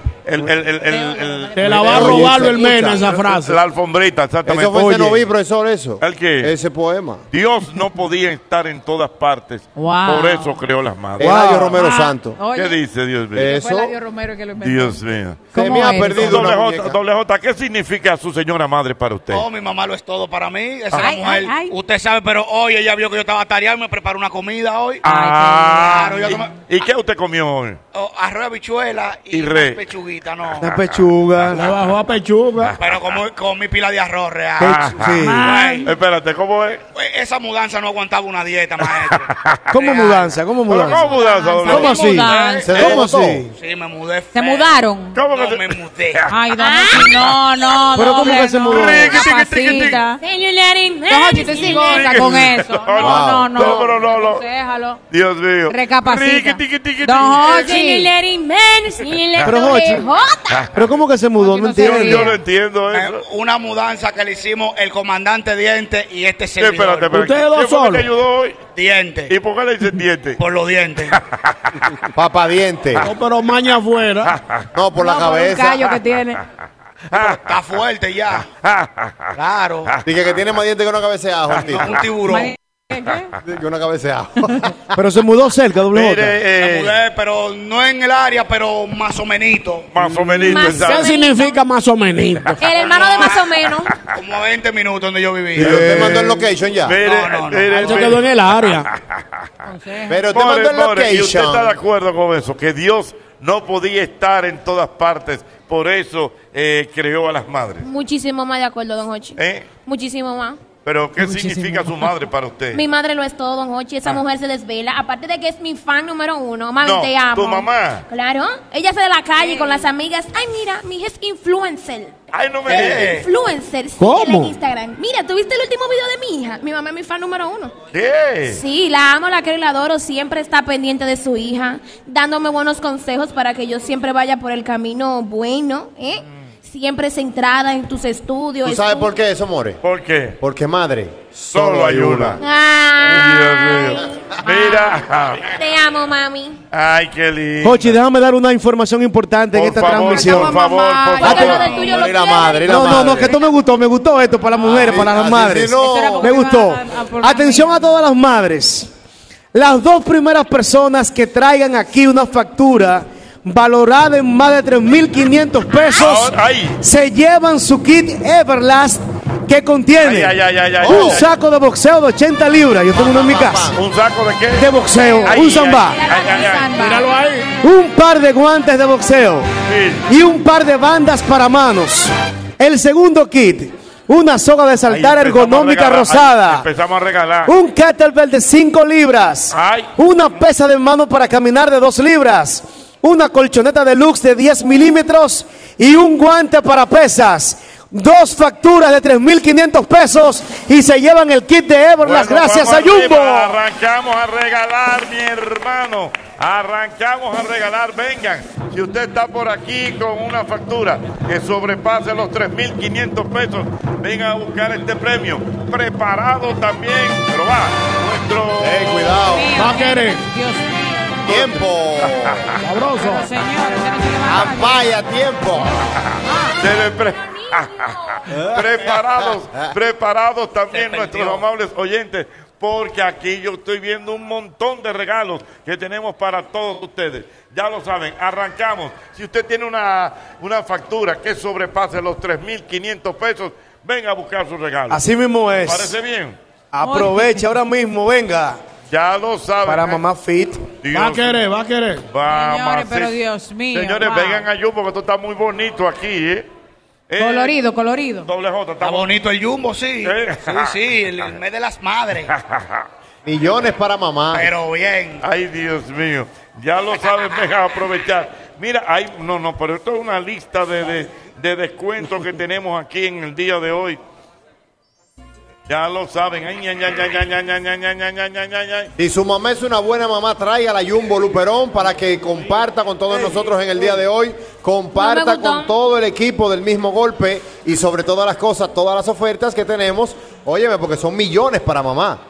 el- el- el- el- el- Te la va a Oye, robar se el mena escucha. esa frase. la alfombrita, exactamente. Eso fue Oye, Zenobí, profesor, eso. ¿El qué? Ese poema. Dios no podía estar en todas partes, Wow. por eso creó las madres. Eladio Romero Santos. ¿Qué Oye, dice Dios mío? fue Eso. Eladio Romero que lo inventó. Dios mío. Se ¿Cómo me ha es? perdido Doble una J, muñeca. doble J, ¿qué significa su señora madre para usted? No, Oh, mi mamá lo es todo para mí. Esa es la Ay, mujer. ay, ay. Usted sabe, pero hoy ella vio que yo estaba tareado y me preparó una comida hoy. Ah, Claro, yo tomé- ¿y, y qué usted comió hoy? Oh, arroz, habichuela y, Y re. unas pechuguitas, no. Ah, Una pechuga. Le bajó a pechuga. Pero como con mi pila de arroz real. Pech- sí. Ay, Espérate, ¿cómo es? pues, esa mudanza no aguantaba una dieta, maestro. ¿Cómo Real. mudanza? ¿Cómo Pero ¿Cómo mudanza? mudanza, doble ¿Cómo J? así? Mudanza. ¿Se ¿Cómo desbotó? así? Eh, Sí, me mudé. ¿Se feo. mudaron? ¿Cómo que No, se- Ah. me mudé. Ay, Don Hochi, no, no, Pero ¿cómo doble, que se no. mudó? Una Tiqui, tiqui, tiqui, tiqui. pasita. Señores, Don Hochi, usted sí goza con eso. No, no, no. No, pero no, no. Déjalo. Dios mío. Recapacita. Riqui, tiqui, tiqui, Don tiqui. Jorge. Pero, Jochi. ah, ¿Pero cómo que se mudó? Oye, No no se Yo, entiendo. ríe. yo no entiendo eso. Eh, una mudanza que le hicimos el comandante Diente y este Sí, espérate, servidor. espérate. Ustedes ¿Quién dos fue que solos. te ayudó hoy? Diente. ¿Y por qué le dicen diente? Por los dientes. Papadiente. No, pero maña afuera. Ah. No, por la No, por un cabeza. callo que tiene. Está fuerte ya. Claro. Dije que tiene más dientes que una cabeza de ajo, el tipo. Un tiburón. Que una cabeza de ajo. Pero se mudó cerca, doble J. Me Mire, eh, mudé, pero no en el área, pero más o menito. más o menos. Más ¿Qué exacto. significa más o menos? Eh, El hermano de más o menos. Como a 20 minutos donde yo Y vivía. eh. usted mandó el location ya. Mire, No, no, no. mire, Se mire. Ah, quedó en el área. Pero usted More, mandó el more, y usted está de location. acuerdo con eso, que Dios no podía estar en todas partes, por eso eh, creó a las madres. Muchísimo más de acuerdo, don Hochi. ¿Eh? Muchísimo más. Pero ¿qué significa su madre para usted? Mi madre lo es todo, don Hochi. Esa mujer se desvela. Aparte de que es mi fan número uno. Mami, Ah. No, te amo. tu mamá. Claro. Ella sale a la calle con las amigas. Ay, mira, mi hija es influencer. Ay, no me digas. Influencer. sí, ¿Cómo? En Instagram. Mira, ¿tuviste el último video de mi hija? Mi mamá es mi fan número uno. ¿Qué? Sí, la amo, la quiero y la adoro. Siempre está pendiente de su hija, dándome buenos consejos para que yo siempre vaya por el camino bueno, ¿eh? Siempre centrada en tus estudios. ¿Tú sabes estu- por qué eso, More? Mm. ¿Por qué? Porque madre, Solo hay una. Ay, Dios mío. Mira. te amo, mami. Ay, qué lindo. Jochi, déjame dar una información importante en Por esta favor, por transmisión. favor, por Cuéntalo favor. del tuyo, lo Y la quiero. madre, y la No, no, no, madre. que esto me gustó, me gustó esto para las Ah, mujeres, Sí, para las así madres. sí, no. Eso era porque Me gustó. iba a- a por la Atención a todas las madres. Las dos primeras personas que traigan aquí una factura valorada en más de 3.500 pesos Ahora, ay. se llevan su kit Everlast que contiene Ay, ay, ay, ay, ay, un ay. saco de boxeo de 80 libras. Yo tengo uno en mi casa. ¿Un saco de qué? De boxeo, Ay, un zambá. ay, ay, ay, ay. Míralo ahí. Un par de guantes de boxeo Sí. y un par de bandas para manos. El segundo kit, una soga de Ahí saltar empezamos a ergonómica regalar, ahí rosada, Uh, Empezamos a regalar. un kettlebell de 5 libras, Ay. una pesa de mano para caminar de 2 libras, una colchoneta deluxe de 10 milímetros y un guante para pesas. Dos facturas de 3.500 pesos y se llevan el kit de Everlast Bueno, gracias a vamos Jumbo. arriba, Arrancamos a regalar, mi hermano. Arrancamos a regalar. Vengan, si usted está por aquí con una factura que sobrepase los 3.500 pesos, vengan a buscar este premio. Preparado también, pero va, nuestro... Ey, cuidado. Va a querer. Dios mío. Tiempo. Sabroso. Pero, señor, usted no se le va a Ah, Vaya tiempo. Ah. Debe pre- preparados, preparados también Se nuestros perdió. amables oyentes, porque aquí yo estoy viendo un montón de regalos que tenemos para todos ustedes. Ya lo saben, arrancamos. Si usted tiene una, una factura que sobrepase los 3.500 pesos, venga a buscar su regalo. Así mismo ¿Les es. ¿Parece bien? Aprovecha ahora mismo, venga. Ya lo saben. eh. Para mamá fit. Dios Va a querer, va a querer. Va, Señores, Macet. pero Dios mío, Señores, wow. vengan a Jumbo, porque esto está muy bonito aquí, ¿eh? Eh, Colorido, colorido. Doble J, Está bonito el jumbo, sí. Eh. Sí, sí, el, el mes de las madres. Millones para mamá. Pero bien. Ay, Dios mío. Ya lo saben, venga a aprovechar. Mira, hay, no, no, pero esto es una lista de, de, de descuentos que tenemos aquí en el día de hoy. Ya lo saben. Ay, ay, ay, ay, ay, ay, ay, ay, ay, ay, ay, ay, ay, ay. Si su mamá es una buena mamá, traiga la Jumbo Luperón para que comparta con todos nosotros en el día de hoy. No me Comparta gustó. con todo el equipo del mismo golpe y sobre todas las cosas, todas las ofertas que tenemos. Óyeme, porque son millones para mamá.